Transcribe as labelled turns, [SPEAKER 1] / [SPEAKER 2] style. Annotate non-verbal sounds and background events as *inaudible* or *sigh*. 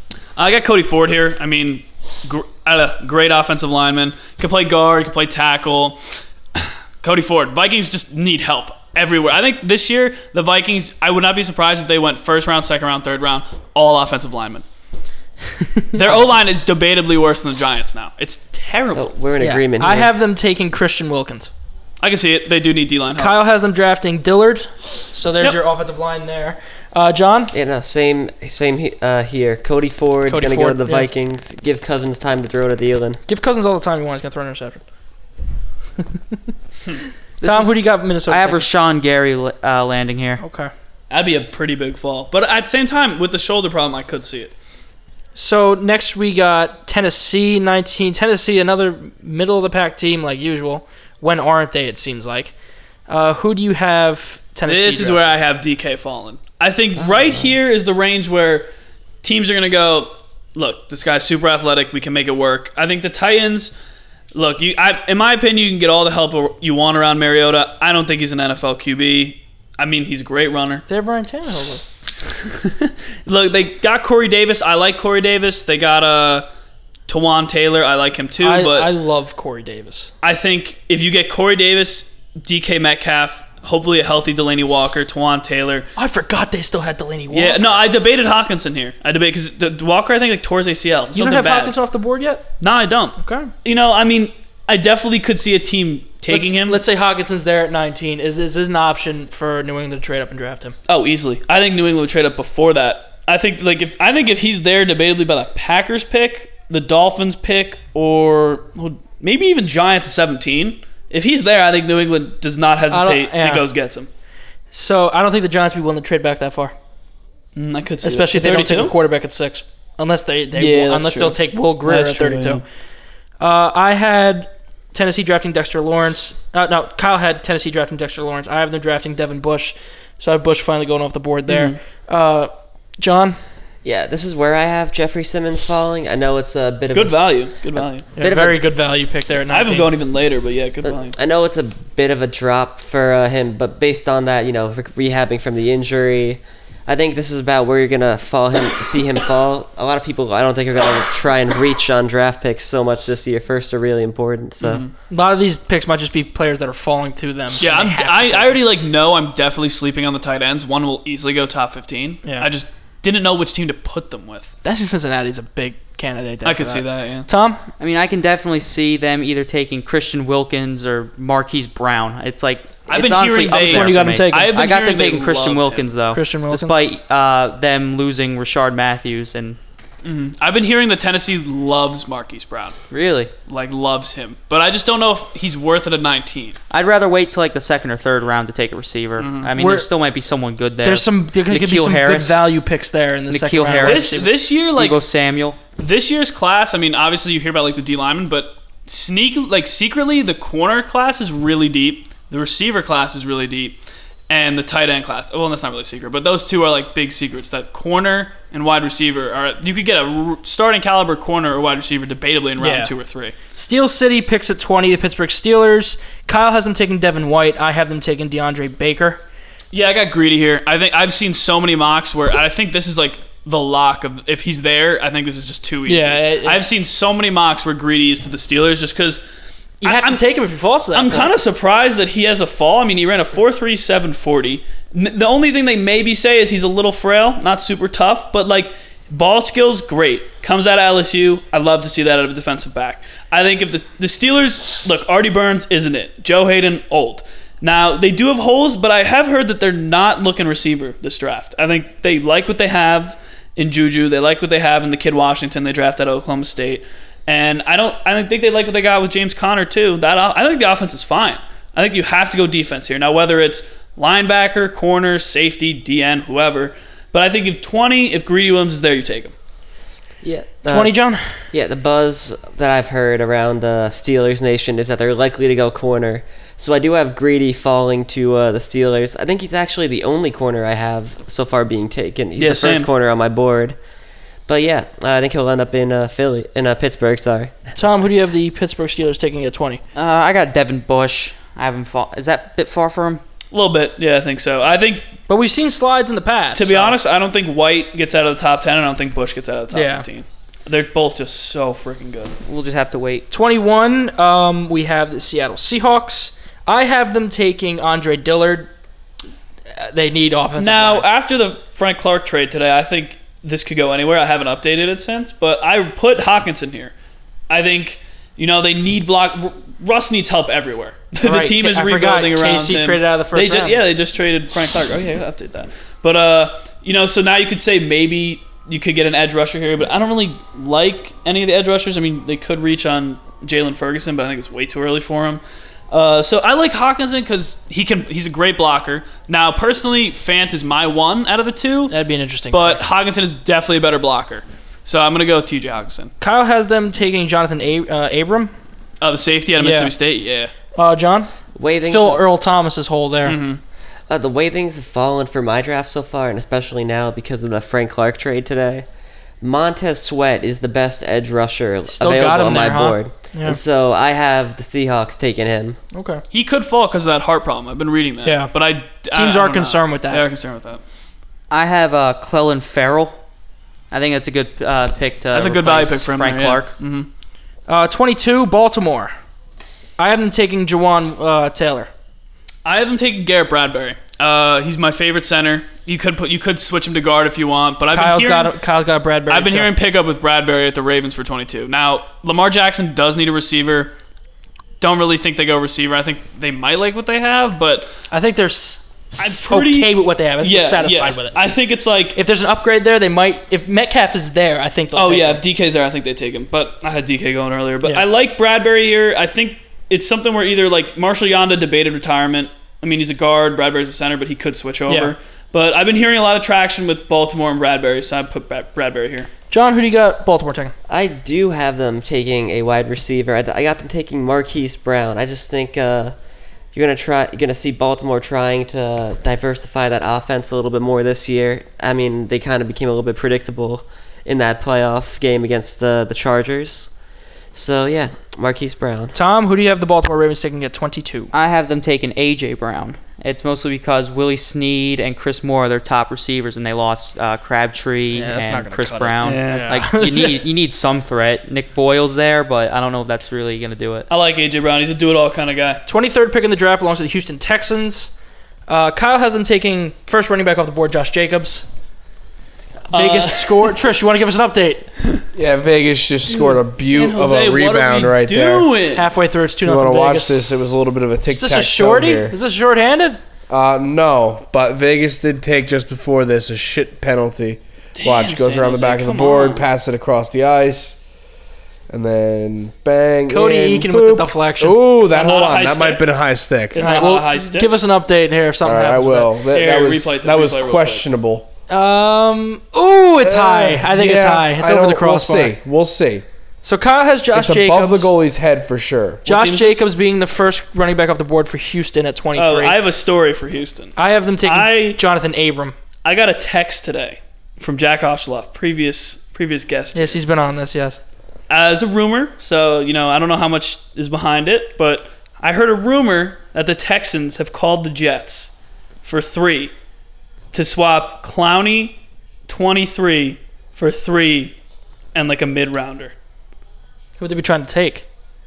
[SPEAKER 1] I got Cody Ford here. I mean, gr- uh, great offensive lineman. Can play guard. Can play tackle. *sighs* Cody Ford. Vikings just need help everywhere. I think this year the Vikings. I would not be surprised if they went first round, second round, third round, all offensive linemen. Their O line is debatably worse than the Giants now. It's terrible.
[SPEAKER 2] Oh, we're in
[SPEAKER 3] Yeah.
[SPEAKER 2] agreement. Here.
[SPEAKER 3] I have them taking Christian Wilkins.
[SPEAKER 1] I can see it. They do need D line help.
[SPEAKER 3] Kyle has them drafting Dillard, so there's
[SPEAKER 1] Oh. Yep.
[SPEAKER 3] your offensive line there. Uh, John,
[SPEAKER 2] Yeah, no, same, same he- uh, here. Cody Ford
[SPEAKER 3] Cody
[SPEAKER 2] gonna
[SPEAKER 3] Ford,
[SPEAKER 2] go to the
[SPEAKER 3] yeah.
[SPEAKER 2] Vikings. Give Cousins time to throw to Thielen.
[SPEAKER 3] give Cousins all the time you want. He's gonna throw an interception. Tom, who do you got? Minnesota.
[SPEAKER 4] I have
[SPEAKER 3] taking?
[SPEAKER 4] Rashawn Gary uh, landing here.
[SPEAKER 3] Okay.
[SPEAKER 1] That'd be a pretty big fall. But at the same time, with the shoulder problem, I could see it.
[SPEAKER 3] So next we got Tennessee 19. Tennessee, another middle of the pack team like usual. When aren't they? It seems like. Uh, who do you have? Tennessee.
[SPEAKER 1] This is
[SPEAKER 3] draft?
[SPEAKER 1] where I have DK falling. I think right here is the range where teams are going to go, look, this guy's super athletic. We can make it work. I think the Titans, look, you, I, in my opinion, you can get all the help you want around Mariota. I don't think he's an NFL QB. I mean, he's a great runner.
[SPEAKER 3] they have Ryan Tannehill. though.
[SPEAKER 1] *laughs* Look, they got Corey Davis. I like Corey Davis. They got uh, Tawan Taylor. I like him too.
[SPEAKER 3] I,
[SPEAKER 1] but
[SPEAKER 3] I love Corey Davis.
[SPEAKER 1] I think if you get Corey Davis, DK Metcalf, hopefully a healthy Delaney Walker, Tawan Taylor.
[SPEAKER 3] I forgot they still had Delaney Walker.
[SPEAKER 1] Yeah, no, I debated Hawkinson here. I debated because Walker, I think, like tore his ACL.
[SPEAKER 3] you
[SPEAKER 1] Something
[SPEAKER 3] don't have
[SPEAKER 1] bad.
[SPEAKER 3] Hopkins off the board yet.
[SPEAKER 1] No, I don't.
[SPEAKER 3] Okay.
[SPEAKER 1] You know, I mean, I definitely could see a team taking
[SPEAKER 3] let's,
[SPEAKER 1] him.
[SPEAKER 3] Let's say Hawkinson's there at 19. Is is it an option for New England to trade up and draft him?
[SPEAKER 1] oh, easily. I think New England would trade up before that. I think like if I think if he's there, debatably by the Packers pick, the Dolphins pick, or well, maybe even Giants at seventeen. If he's there, I think New England does not hesitate.
[SPEAKER 3] yeah.
[SPEAKER 1] It goes gets him.
[SPEAKER 3] So I don't think the Giants would be willing to trade back that far,
[SPEAKER 1] Mm, I could see
[SPEAKER 3] especially if they don't take a quarterback at six, unless they, they
[SPEAKER 1] Yeah, that's
[SPEAKER 3] unless
[SPEAKER 1] true.
[SPEAKER 3] they'll take Will Greer
[SPEAKER 1] That's
[SPEAKER 3] at
[SPEAKER 1] true,
[SPEAKER 3] 32. Uh, I had Tennessee drafting Dexter Lawrence. Uh, no, Kyle had Tennessee drafting Dexter Lawrence. I have them drafting Devin Bush. So I have Bush finally going off the board there. Uh, John,
[SPEAKER 2] Yeah, this is where I have Jeffrey Simmons falling. I know it's a bit of
[SPEAKER 1] Good
[SPEAKER 2] a,
[SPEAKER 1] value. Good value.
[SPEAKER 3] yeah,
[SPEAKER 2] Bit of a-
[SPEAKER 3] very good value pick there at 19.
[SPEAKER 1] I have him going even later, but yeah, good value.
[SPEAKER 2] I know it's a bit of a drop for uh, him, but based on that, you know, re- rehabbing from the injury, I think this is about where you're gonna fall him, *coughs* see him fall. A lot of people, I don't think, are gonna try and reach on draft picks so much this year. First are really important, so
[SPEAKER 3] A lot of these picks might just be players that are falling to them.
[SPEAKER 1] Yeah,
[SPEAKER 3] and
[SPEAKER 1] I'm,
[SPEAKER 3] they have to
[SPEAKER 1] I,
[SPEAKER 3] take
[SPEAKER 1] I
[SPEAKER 3] them.
[SPEAKER 1] already like know I'm definitely sleeping on the tight ends. One will easily go top fifteen.
[SPEAKER 3] Yeah.
[SPEAKER 1] I just didn't know which team to put them with.
[SPEAKER 3] That's just Cincinnati's a big candidate. There
[SPEAKER 1] I
[SPEAKER 3] for
[SPEAKER 1] could see that. Yeah.
[SPEAKER 3] Tom,
[SPEAKER 4] I mean, I can definitely see them either taking Christian Wilkins or Marquise Brown. It's like
[SPEAKER 1] I've
[SPEAKER 4] it's
[SPEAKER 1] been
[SPEAKER 4] honestly
[SPEAKER 1] hearing
[SPEAKER 4] up
[SPEAKER 1] they- Which
[SPEAKER 4] there
[SPEAKER 1] one
[SPEAKER 3] you got
[SPEAKER 4] for
[SPEAKER 3] them
[SPEAKER 4] me.
[SPEAKER 3] taking?
[SPEAKER 1] I have been
[SPEAKER 4] I got them
[SPEAKER 1] hearing they
[SPEAKER 4] taking Christian
[SPEAKER 1] love him.
[SPEAKER 4] Wilkins though,
[SPEAKER 3] Christian Wilkins?
[SPEAKER 4] despite uh, them losing Rashard Matthews and
[SPEAKER 1] I've been hearing that Tennessee loves Marquise Brown,
[SPEAKER 4] really,
[SPEAKER 1] like loves him, but I just don't know if he's worth it at 19.
[SPEAKER 4] I'd rather wait till like the second or third round to take a receiver.
[SPEAKER 1] Mm-hmm.
[SPEAKER 4] I mean,
[SPEAKER 3] We're-
[SPEAKER 4] there still might be someone good there.
[SPEAKER 3] there's some there could be
[SPEAKER 4] Nikhil
[SPEAKER 3] some
[SPEAKER 4] Harris.
[SPEAKER 3] good value picks there in the second
[SPEAKER 4] Nikhil
[SPEAKER 3] round.
[SPEAKER 4] Harris.
[SPEAKER 1] This this year, like
[SPEAKER 4] Debo Samuel.
[SPEAKER 1] this year's class, I mean, obviously you hear about like the D lineman, but sneak like secretly the corner class is really deep, the receiver class is really deep, and the tight end class. Well, that's not really secret, but those two are like big secrets. That corner and wide receiver are you could get a r- starting caliber corner or wide receiver debatably in round
[SPEAKER 3] Yeah.
[SPEAKER 1] two or three.
[SPEAKER 3] Steel City picks at 20, the Pittsburgh Steelers. Kyle has them taking Devin White. I have them taking DeAndre Baker.
[SPEAKER 1] Yeah, I got greedy here. I think I've seen so many mocks where I think this is like the lock of if he's there. I think this is just too easy.
[SPEAKER 3] Yeah, it- it-
[SPEAKER 1] I've seen so many mocks where greedy is to the Steelers just because.
[SPEAKER 3] You have to take him if he falls to that.
[SPEAKER 1] I'm kind of surprised that he has a fall. I mean, he ran a 4.3740. N- The only thing they maybe say is he's a little frail, not super tough, but like ball skills, great. Comes out of LSU. I'd love to see that out of a defensive back. I think if the, the Steelers look, Artie Burns isn't it? Joe Hayden, old. Now they do have holes, but I have heard that they're not looking receiver this draft. I think they like what they have in Juju. They like what they have in the kid Washington they drafted out of Oklahoma State. And I don't I don't think they like what they got with James Conner too. That o- I think the offense is fine. I think you have to go defense here. Now whether it's linebacker, corner, safety, DN, whoever, but I think if 20 if Greedy Williams is there you take him.
[SPEAKER 2] yeah, uh,
[SPEAKER 3] 20, John.
[SPEAKER 2] Yeah, the buzz that I've heard around uh, Steelers Nation is that they're likely to go corner. So I do have Greedy falling to uh, the Steelers. I think he's actually the only corner I have so far being taken. He's
[SPEAKER 1] Yeah,
[SPEAKER 2] the first
[SPEAKER 1] same.
[SPEAKER 2] corner on my board. But yeah, uh, I think he'll end up in uh, Philly, in uh, Pittsburgh. Sorry.
[SPEAKER 3] Tom, who do you have the Pittsburgh Steelers taking at 20?
[SPEAKER 4] Uh, I got Devin Bush. I haven't fall. Is that a bit far for him?
[SPEAKER 1] A little bit. Yeah, I think so. I think
[SPEAKER 3] But we've seen slides in the past.
[SPEAKER 1] to be
[SPEAKER 3] so-
[SPEAKER 1] honest, I don't think White gets out of the top 10 and I don't think Bush gets out of the top
[SPEAKER 3] Yeah.
[SPEAKER 1] 15. They're both just so freaking good.
[SPEAKER 4] We'll just have to wait.
[SPEAKER 3] 21, um, we have the Seattle Seahawks. I have them taking Andre Dillard. Uh, They need offensive.
[SPEAKER 1] Now,
[SPEAKER 3] line.
[SPEAKER 1] after the Frank Clark trade today, I think this could go anywhere. I haven't updated it since, but I put Hawkinson here. I think, you know, they need block. Russ needs help everywhere. *laughs* the
[SPEAKER 3] Right,
[SPEAKER 1] team
[SPEAKER 3] K-
[SPEAKER 1] is
[SPEAKER 3] I forgot
[SPEAKER 1] rebuilding around
[SPEAKER 3] KC
[SPEAKER 1] him.
[SPEAKER 3] traded out of the
[SPEAKER 1] They
[SPEAKER 3] first
[SPEAKER 1] ju-
[SPEAKER 3] round.
[SPEAKER 1] yeah, they just traded Frank Clark. Oh yeah, update that. But uh, you know, so now you could say maybe you could get an edge rusher here, but I don't really like any of the edge rushers. I mean, they could reach on Jalen Ferguson, but I think it's way too early for him. Uh, so I like Hawkinson because he can. He's a great blocker. Now, personally, Fant is my one out of the two,
[SPEAKER 3] That'd be an interesting.
[SPEAKER 1] but
[SPEAKER 3] pick.
[SPEAKER 1] Hawkinson is definitely a better blocker. So I'm gonna go with T.J. Hawkinson,
[SPEAKER 3] Kyle has them taking Jonathan a- uh, Abram.
[SPEAKER 1] uh, the safety out of
[SPEAKER 3] Yeah.
[SPEAKER 1] Mississippi State. Yeah,
[SPEAKER 3] Uh, John, Mm-hmm.
[SPEAKER 2] Way things
[SPEAKER 3] fill Earl Thomas's hole there.
[SPEAKER 2] uh, the way things have fallen for my draft so far, and especially now because of the Frank Clark trade today, Montez Sweat is the best edge rusher
[SPEAKER 3] Still got
[SPEAKER 2] available
[SPEAKER 3] him
[SPEAKER 2] on my
[SPEAKER 3] there, huh?
[SPEAKER 2] board,
[SPEAKER 3] Yeah.
[SPEAKER 2] and so I have the Seahawks taking him.
[SPEAKER 3] Okay.
[SPEAKER 1] he could fall because of that heart problem. I've been reading that.
[SPEAKER 3] Yeah.
[SPEAKER 1] but I
[SPEAKER 3] Teams
[SPEAKER 1] I- I
[SPEAKER 3] are
[SPEAKER 1] don't know.
[SPEAKER 3] concerned with that.
[SPEAKER 1] They are concerned with that.
[SPEAKER 4] I have uh, Clellan Farrell. I think that's a good uh, pick to.
[SPEAKER 1] That's a good value
[SPEAKER 4] replace
[SPEAKER 1] pick for him.
[SPEAKER 4] Frank
[SPEAKER 1] there, yeah.
[SPEAKER 4] Clark.
[SPEAKER 1] Mhm.
[SPEAKER 3] Uh, 22, Baltimore. I have them taking Jawan uh, Taylor.
[SPEAKER 1] I have him taking Garrett Bradbury. Uh, he's my favorite center. You could put you could switch him to guard if you want, but I've
[SPEAKER 3] Kyle's
[SPEAKER 1] been hearing,
[SPEAKER 3] got Kyle's got Bradbury.
[SPEAKER 1] I've been
[SPEAKER 3] too.
[SPEAKER 1] hearing pickup with Bradbury at the Ravens for 22. Now Lamar Jackson does need a receiver. Don't really think they go receiver. I think they might like what they have, but
[SPEAKER 3] I think they're s- s-
[SPEAKER 1] I'm pretty-
[SPEAKER 3] okay with what they have. I think
[SPEAKER 1] yeah,
[SPEAKER 3] they're satisfied
[SPEAKER 1] yeah.
[SPEAKER 3] with it.
[SPEAKER 1] I think it's like
[SPEAKER 3] if there's an upgrade there, they might. If Metcalf is there, I think. They'll
[SPEAKER 1] Oh
[SPEAKER 3] take
[SPEAKER 1] yeah,
[SPEAKER 3] him.
[SPEAKER 1] if DK's there, I think they take him. But I had DK going earlier. But
[SPEAKER 3] Yeah.
[SPEAKER 1] I like Bradbury here. I think it's something where either like Marshall Yonda debated retirement. I mean, he's a guard. Bradbury's a center, but he could switch over.
[SPEAKER 3] Yeah.
[SPEAKER 1] But I've been hearing a lot of traction with Baltimore and Bradbury, so I put Brad- Bradbury here.
[SPEAKER 3] John, who do you got? Baltimore taking.
[SPEAKER 2] I do have them taking a wide receiver. I, I got them taking Marquise Brown. I just think uh, you're gonna try. You're gonna see Baltimore trying to diversify that offense a little bit more this year. I mean, they kind of became a little bit predictable in that playoff game against the the Chargers. So yeah, Marquise Brown.
[SPEAKER 3] Tom, who do you have the Baltimore Ravens taking at 22?
[SPEAKER 4] I have them taking AJ Brown. It's mostly because Willie Sneed and Chris Moore are their top receivers, and they lost uh, Crabtree
[SPEAKER 3] that's not
[SPEAKER 4] and
[SPEAKER 3] gonna
[SPEAKER 4] Chris
[SPEAKER 3] cut it.
[SPEAKER 4] Brown.
[SPEAKER 3] Yeah.
[SPEAKER 4] Like you need you need some threat. Nick Boyle's there, but I don't know if that's really gonna do it.
[SPEAKER 1] I like AJ Brown. He's a do-it-all kind of guy.
[SPEAKER 3] 23rd pick in the draft belongs to the Houston Texans. Uh, Kyle has them taking first running back off the board, Josh Jacobs.
[SPEAKER 5] Uh,
[SPEAKER 3] Vegas
[SPEAKER 5] *laughs*
[SPEAKER 3] scored. Trish, you want to give us an update?
[SPEAKER 5] Yeah, Vegas just scored a beaut
[SPEAKER 1] San
[SPEAKER 5] of
[SPEAKER 1] Jose,
[SPEAKER 5] a
[SPEAKER 1] what are
[SPEAKER 5] rebound
[SPEAKER 1] we
[SPEAKER 5] right there.
[SPEAKER 1] doing?
[SPEAKER 3] Halfway through, it's two
[SPEAKER 5] You want
[SPEAKER 3] nothing
[SPEAKER 5] to watch
[SPEAKER 3] Vegas.
[SPEAKER 5] this? It was a little bit of a tic
[SPEAKER 3] Is
[SPEAKER 5] tac
[SPEAKER 3] this a shorty?
[SPEAKER 5] Here.
[SPEAKER 3] Is this shorthanded?
[SPEAKER 5] Uh, no, but Vegas did take just before this a shit penalty. Watch goes
[SPEAKER 1] San
[SPEAKER 5] around the
[SPEAKER 1] Jose,
[SPEAKER 5] back of the
[SPEAKER 1] come
[SPEAKER 5] board,
[SPEAKER 1] on.
[SPEAKER 5] pass it across the ice, and then bang.
[SPEAKER 3] Cody
[SPEAKER 5] in,
[SPEAKER 3] Eakin with the
[SPEAKER 5] boop.
[SPEAKER 3] deflection.
[SPEAKER 5] Ooh, that
[SPEAKER 1] Not
[SPEAKER 5] hold
[SPEAKER 1] a high
[SPEAKER 5] on, that
[SPEAKER 1] stick.
[SPEAKER 5] might have been a high stick.
[SPEAKER 1] It's
[SPEAKER 3] All right,
[SPEAKER 1] not
[SPEAKER 3] well,
[SPEAKER 1] a high stick.
[SPEAKER 3] give us an update here if
[SPEAKER 5] All
[SPEAKER 3] something
[SPEAKER 5] right, I
[SPEAKER 3] happens. with
[SPEAKER 5] will. That,
[SPEAKER 1] Here,
[SPEAKER 5] that was
[SPEAKER 1] replay it,
[SPEAKER 5] that was
[SPEAKER 1] replay real quick.
[SPEAKER 5] questionable.
[SPEAKER 3] that. Um. Ooh, it's high. I think it's
[SPEAKER 5] Yeah,
[SPEAKER 3] high. It's
[SPEAKER 5] I
[SPEAKER 3] over the
[SPEAKER 5] don't-
[SPEAKER 3] crossbar.
[SPEAKER 5] We'll see. We'll see.
[SPEAKER 3] So Kyle has Josh
[SPEAKER 5] It's above
[SPEAKER 3] Jacobs.
[SPEAKER 5] the goalie's head for sure.
[SPEAKER 3] Josh
[SPEAKER 1] team is this?
[SPEAKER 3] Jacobs being the first running back off the board for Houston at 23.
[SPEAKER 1] Oh, I
[SPEAKER 3] I,
[SPEAKER 1] have a story for Houston.
[SPEAKER 3] have them taking
[SPEAKER 1] I-
[SPEAKER 3] Jonathan Abram.
[SPEAKER 1] I got a text today from Jack Oshloff, previous previous guest.
[SPEAKER 3] Yes, he's been on this. Yes.
[SPEAKER 1] as Uh, a rumor, so you know I don't know how much is behind it, but I heard a rumor that the Texans have called the Jets for three to swap Clowney twenty three for three and like a mid rounder.
[SPEAKER 3] Who would they be trying to take?